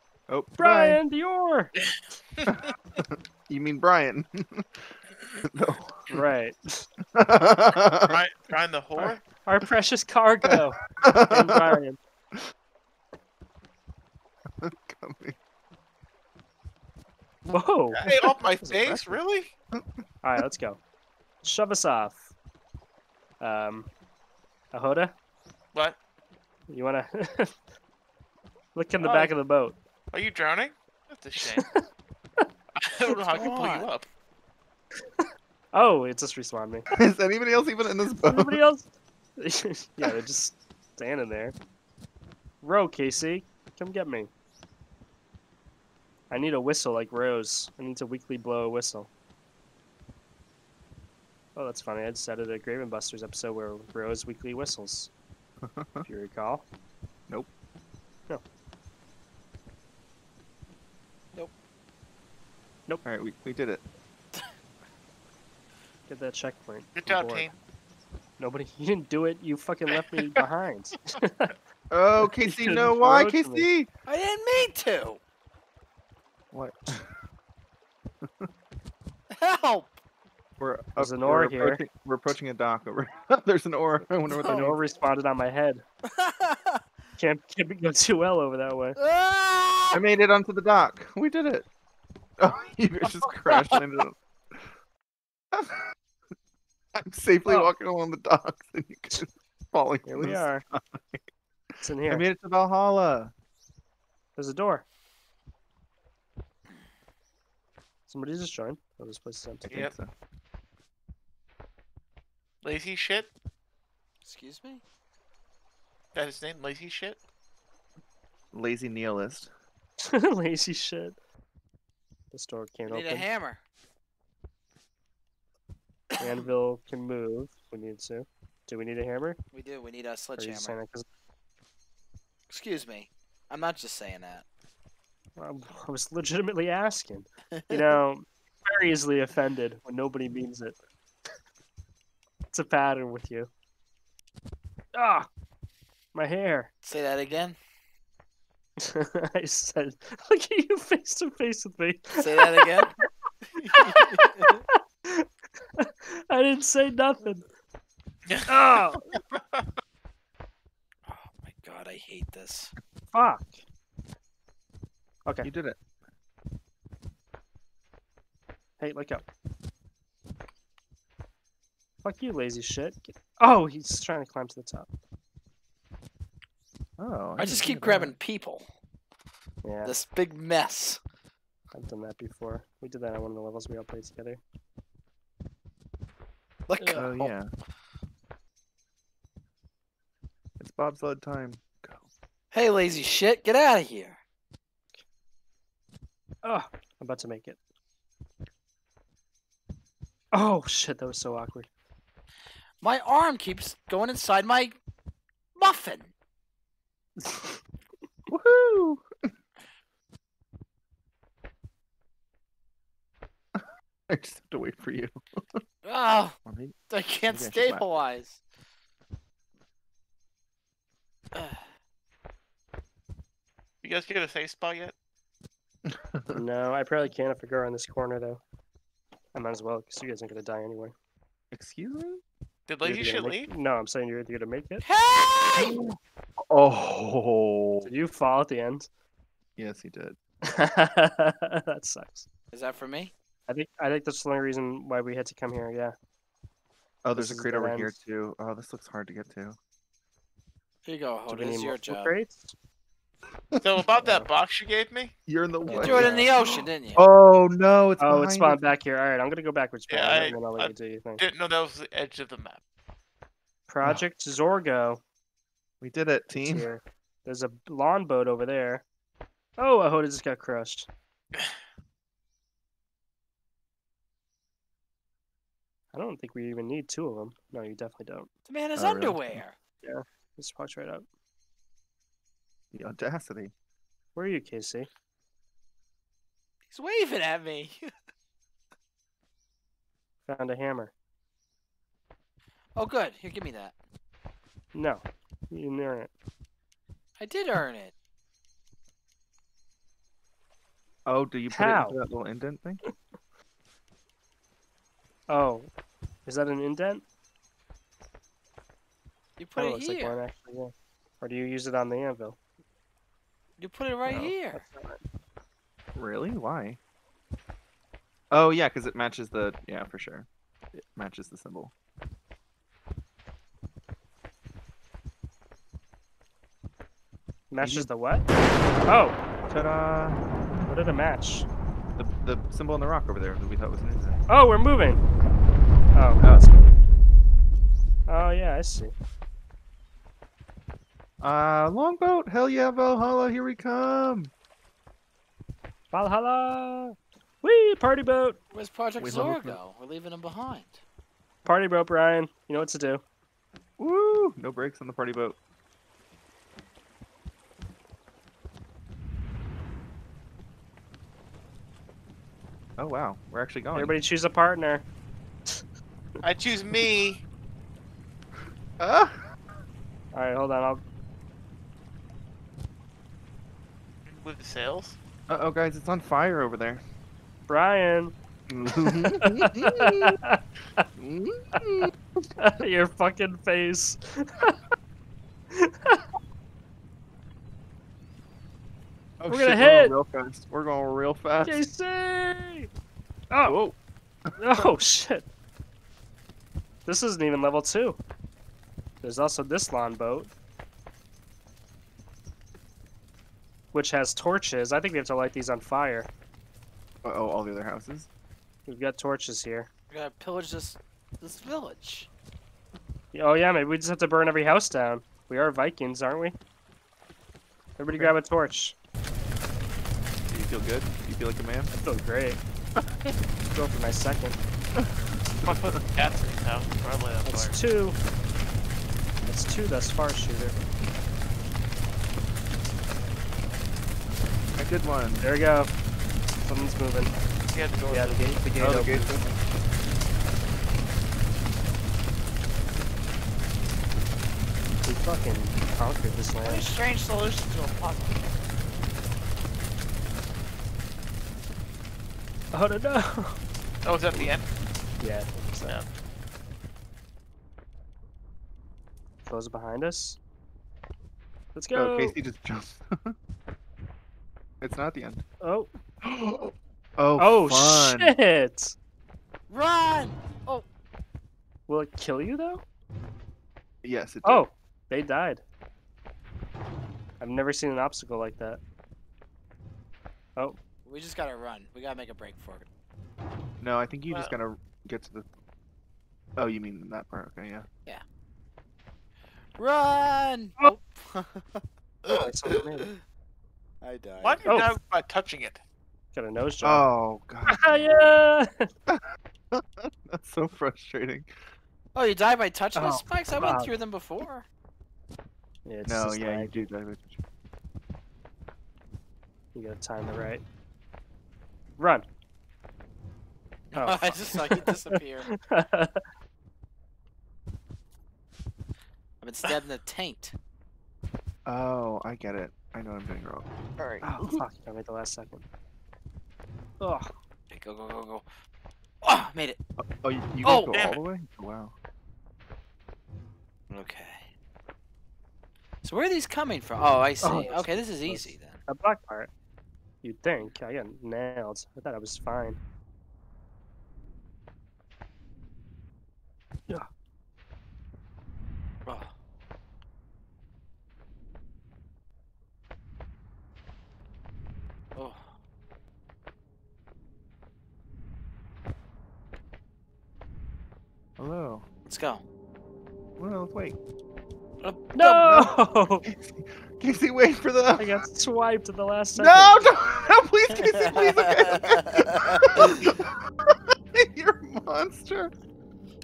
Oh, Brian, the oar. You mean Brian? no. right. Brian, Brian the whore? Our precious cargo. and Brian. Coming. Whoa. Hey, off my face? Really? All right, let's go. Shove us off. Um, Ahoda, What? you wanna look in the Oh. back of the boat? Are you drowning? That's a shame. I don't know how I can pull you up. Oh, it just respawned me. Is anybody else even in this boat? Anybody else? yeah, they're just standing there. Row, KC, come get me. I need a whistle like Rose. I need to weekly blow a whistle. Oh, that's funny. I just added a Graven Busters episode where Rose weekly whistles. if you recall. Nope. No. All right, we, we did it. Get that checkpoint. Good job, bored. team. Nobody, you didn't do it. You fucking left me behind. Oh, KC, no, why, KC? me. I didn't mean to. What? Help! We're There's up- an we're here. approaching- We're approaching a dock over. There's an oar. I wonder what that The means. door responded on my head. Can't, can't go too well over that way. Ah! I made it onto the dock. We did it. Oh, you guys just crashed into them. I'm safely Oh. walking along the docks and you guys falling. Here we the are. It's in here. I here. made it to Valhalla. There's a door. Somebody just joined. Oh, this place is empty. I think Yep. so. Lazy shit? Excuse me? That his name? Lazy shit? Lazy nihilist. Lazy shit. This door can't We need a open. hammer. Anvil can move. We need to. Do we need a hammer? We do. We need a Or are you just saying sledgehammer. Excuse me. I'm not just saying that. I was legitimately asking. You know, very easily offended when nobody means it. it's a pattern with you. Ah, my hair. Say that again. I said, look at you face to face with me. Say that again. I didn't say nothing. Oh, oh my god, I hate this. fuck. Okay, You did it. hey, look up. Fuck you, lazy shit. Get- Oh, he's trying to climb to the top. Oh. I just keep grabbing people. Yeah, This big mess. I've done that before. We did that on one of the levels we all played together. Look. Oh yeah. It's Bob's bobsled time. Go. Hey, lazy shit, get out of here. Oh, I'm about to make it. Oh shit, that was so awkward. My arm keeps going inside my muffin. Woohoo! I just have to wait for you. Oh, I can't Maybe I stabilize. Ugh. You guys get a safe spot yet? no, I probably can't if I go around this corner though. I might as well, because you guys aren't gonna die anyway. Excuse me? Did You're lazy shit make- leave? No, I'm saying you're either gonna make it. Hey! Oh. Did you fall at the end? Yes, he did. that sucks. Is that for me? I think I think that's the only reason why we had to come here. Yeah. Oh, there's This a crate the over here too. Oh, this looks hard to get to. Here you go, Do Hoda. we This is your job. crates? So about that box you gave me? You're in the You way. threw it in the ocean, didn't you? Oh no, it's Oh, it's spawned back here. All right, I'm gonna go backwards. Yeah, Brian, I- and then I'll let I you do your thing. Didn't know that was the edge of the map. Project Zorgo. We did it, team. here. There's a longboat over there. Oh, I hope it just got crushed. I don't think we even need two of them. No, you definitely don't. The man has Oh, really? underwear. Just walks right up. The audacity. Where are you, KC? He's waving at me. Found a hammer. Oh, good. Here, give me that. No, you didn't earn it. I did earn it. Oh, do you put it How? into that little indent thing? Oh, is that an indent? You put oh, it looks like here. one actually. Yeah. Or do you use it on the anvil? You put it right No, here. that's not right. Really? Why? Oh yeah, because it matches the yeah for sure. It matches the symbol. Matches the what? Oh, Ta-da! what did it match? The the symbol on the rock over there that we thought was an indent. Oh, we're moving. Oh, Oh. that's Oh yeah, I see. Uh, longboat! Hell yeah, Valhalla! Here we come! Valhalla! Wee! Party boat! Where's Project Wait, hold go? We're leaving him behind. Party boat, Brian. You know what to do. Woo! No brakes on the party boat. Oh wow, we're actually going. Everybody choose a partner. I choose me. Ah! All right, hold on. I'll. With the sails. Uh oh, guys, it's on fire over there. Brian. Your fucking face. Oh, We're shit, gonna going hit. real fast. We're going real fast. JC! Oh, Whoa. oh shit. This isn't even level two. There's also this longboat. Which has torches. I think we have to light these on fire. Uh oh, all the other houses. We've got torches here. We gotta pillage this this village. Oh yeah, maybe we just have to burn every house down. We are Vikings, aren't we? Everybody Okay. grab a torch. Do you feel good? Do you feel like a man? I feel great. Go for my second. Fuck put the cats in his house. Probably that That's fire. two. That's two thus far, shooter. I did one. There we go. Something's moving. Yeah, the door's Yeah, the open. gate, the gate Oh, the opens. gate's open. We fucking conquered this land. What a strange solution to a puzzle. Oh no no! Oh, is that the end? Yeah, I think so. Yeah. Close behind us. Let's go. Oh! KC just jumped. it's not the end. Oh, oh, oh fun. shit! Run! Oh. Will it kill you though? Yes, it oh, did. Oh, they died. I've never seen an obstacle like that. Oh. We just gotta run. We gotta make a break for it. No, I think you just uh. gotta get to the. Oh, you mean that part? Okay, yeah. yeah. Run! Oh. Oh. Someone made it. I died. Why do you Oh. die by touching it? Got a nose job. Oh god, Ah, yeah! that's so frustrating. Oh, you die by touching the Oh, spikes? I went through them before. yeah it's No, just yeah, you lag. do. David. You gotta time it right. Run! Oh, I just saw you disappear. I've been stabbed in the taint. Oh, I get it. I know what I'm doing wrong. Alright. oh, fuck. I made the last second. Oh, Okay, go, go, go, go. Oh, made it. Oh, oh, you, you Oh, go all it. the way? Oh, wow. Okay. So where are these coming from? Oh, I see. Oh, okay, this is easy then. a black part. You'd think. I got nailed. I thought I was fine. Yeah. Oh. Oh. Hello. Let's go. Well, wait. Uh, No! KC, wait for the. I got swiped at the last second. No, don't, no, please, KC, please. Okay. You're a monster.